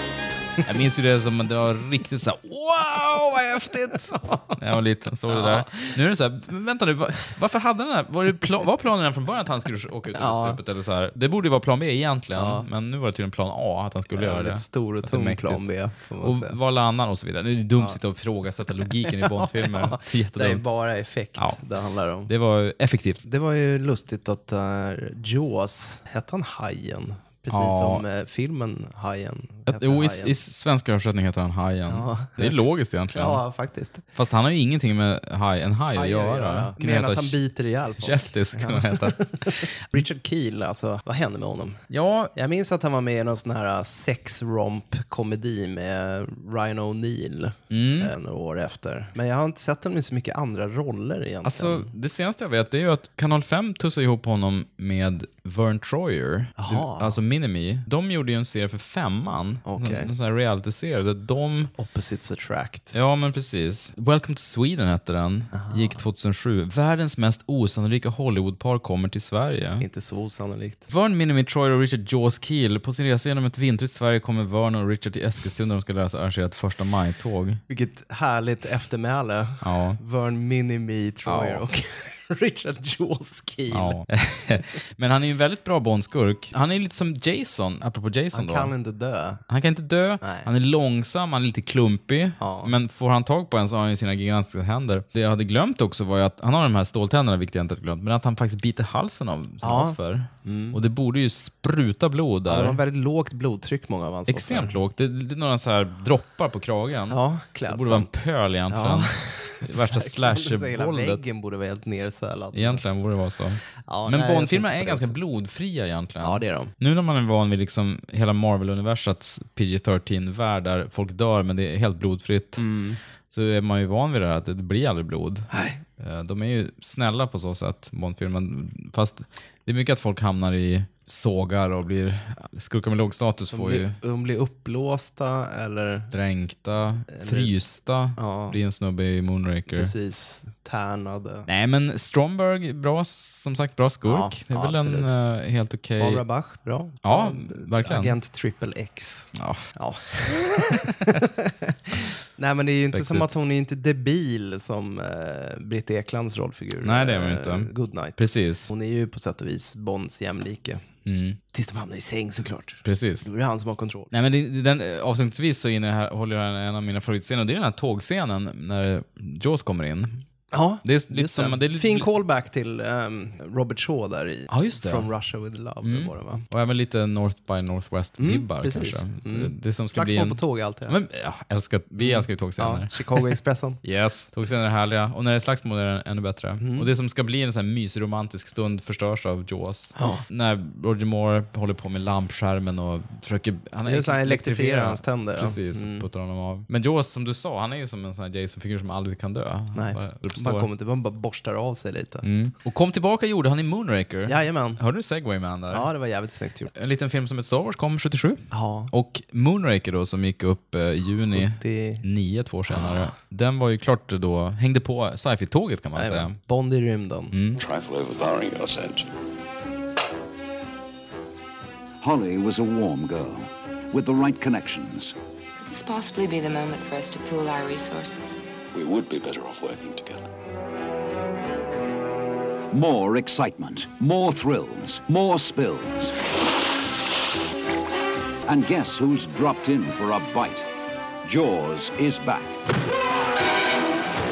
Jag minns ju det som att det var riktigt så här, wow vad häftigt! När jag var liten, såg det där. Nu är det så här, vänta nu, va- varför hade den här, var, det pla, var planen redan från början att han skulle åka ut över stupet eller så här? Det borde ju vara plan B egentligen, men nu var det tydligen plan A att han skulle Ja, göra det. lite stor och Att det är tung mäktigt. plan B, får man Och säga. var landar han och så vidare. Det är ju dumt att sitta och ifrågasätta logiken i Bondfilmer. Det är Det är jättedumt. bara effekt Ja. det handlar om. Det var effektivt. Det var ju lustigt att eh, Jaws, hette han Hajen? Precis Ja. som eh, filmen Hajen. hette Jo, i, Hajen. i svenska översättning heter han Hajen. Det är logiskt egentligen. Ja, faktiskt. Fast han har ju ingenting med haj, en haj att göra. Kunde Menar att heta han biter ihjäl folk. Käftis kunde han heta. Richard Keel, alltså, vad hände med honom? Ja, Jag minns att han var med i någon sån här uh, sex-romp-komedi med Ryan O'Neill Mm. eh, några år efter. Men jag har inte sett honom i så mycket andra roller egentligen. alltså det senaste jag vet det är ju att Kanal 5 tussade ihop honom med Vern Troyer, du, alltså Minimi. De gjorde ju en serie för femman, Okej. en, en sån här reality-serie där de Opposites attract. Ja, men precis. Welcome to Sweden hette den. Gick 2007. Världens mest osannolika Hollywoodpar kommer till Sverige. Inte så osannolikt. Vern Minimi Troyer och Richard Jaws Keel. På sin resa genom ett vintrigt Sverige kommer Vern och Richard till Eskilstuna där de ska lära sig arrangera ett första maj-tåg. Vilket härligt eftermäle. Ja. Vern Minimi, Troyer Ja. och Richard Jaws Keel. Ja. Men han är ju en väldigt bra Bondskurk. Han är ju lite som Jason, apropå Jason Han då. kan inte dö. Han kan inte dö, Nej. han är långsam, han är lite klumpig. Ja. Men får han tag på en så har han ju sina gigantiska händer. Det jag hade glömt också var ju att han har de här ståltänderna, vilket jag inte hade glömt, men att han faktiskt biter halsen av sina Ja. Mm. offer. Och det borde ju spruta blod Han har där. väldigt lågt blodtryck, många av hans Extremt offer. lågt. Det, det är några så här droppar på kragen. Ja, det borde vara en klädsamt. pöl egentligen. Värsta Hela slasher-våldet. väggen borde vara helt nersölad. Egentligen borde det vara så. Ja, nej, men jag Bondfilmerna tänkte är på det ganska också. blodfria egentligen. Ja, det är de. Nu när man är van vid liksom hela Marvel-universets PG-13-värld Mm. där folk dör men det är helt blodfritt. Så är man ju van vid det här att det blir aldrig blod. Eh, De är ju snälla på så sätt, Bondfilmen. Fast det är mycket att folk hamnar i sågar och blir... Skurkar med låg status får ju Bli, de blir uppblåsta eller dränkta, frysta, Ja. blir en snubbe i Moonraker. precis tärnade. Nej, men Stromberg, bra, som sagt, bra skurk. Ja, det är ja, väl absolut. en eh, helt okej... Barbara Bach, bra. Ja, verkligen. Agent Triple X. Ja. Ja. Nej, men det är ju inte Växt som upp. att hon är ju inte debil som eh, Britt Eklands rollfigur. Nej, det är hon ju inte. Eh, Goodnight. Precis. Hon är ju på sätt och vis Bonds jämlike. Tills de hamnar i säng såklart. Precis. Då är det han som har kontroll. Mm. Nej, men det- den, eh, avslutningsvis så innehåller den en av mina favoritscener. Det är den här tågscenen när Jaws kommer in. Ja, Det är lite just som... det. Det är lite, Fin callback till ehm, Robert Shaw där i Ja, just det. Mm. From Russia with Love. Var det, va? Och även lite North by Northwest-vibbar Mm, precis. kanske. Det, det som ska bli Slagsmål en... på tåg alltid. Men, ja, älskar, vi älskar ju ja, tågscener. Chicago Expressen. Yes. Tågscener är härliga. Och när det är slagsmål är det ännu bättre. Mm. Och det som ska bli en sån här mysig romantisk stund förstörs av Jaws. När Roger Moore håller på med lampskärmen och försöker... Han Det är så han elektrifierar hans tänder, ja. Mm. Precis, puttar honom av. Men Jaws, som du sa, han är ju som en sån här Jason-figur som aldrig kan dö. Han Nej, bara Mm. man uppstår. kommer inte, man bara borstar av sig lite. Och kom tillbaka gjorde han i Moonraker. Jajamän. Hörde du Segwayman där? Ja, det var jävligt snyggt gjort. En liten film som heter Star Wars kom 77. Ja. Och Moonraker då, som gick upp eh, i juni, 70. nio, två år senare. Den var ju klart då, hängde på sci-fi-tåget kan man säga. Mm. Bond i rymden. Trifle overpowering your sense. Holly was a warm girl with the right connections. This possibly be the moment for us to pool our resources. We would be better off working together. More excitement, more thrills, more spills. And guess who's dropped in for a bite? Jaws is back.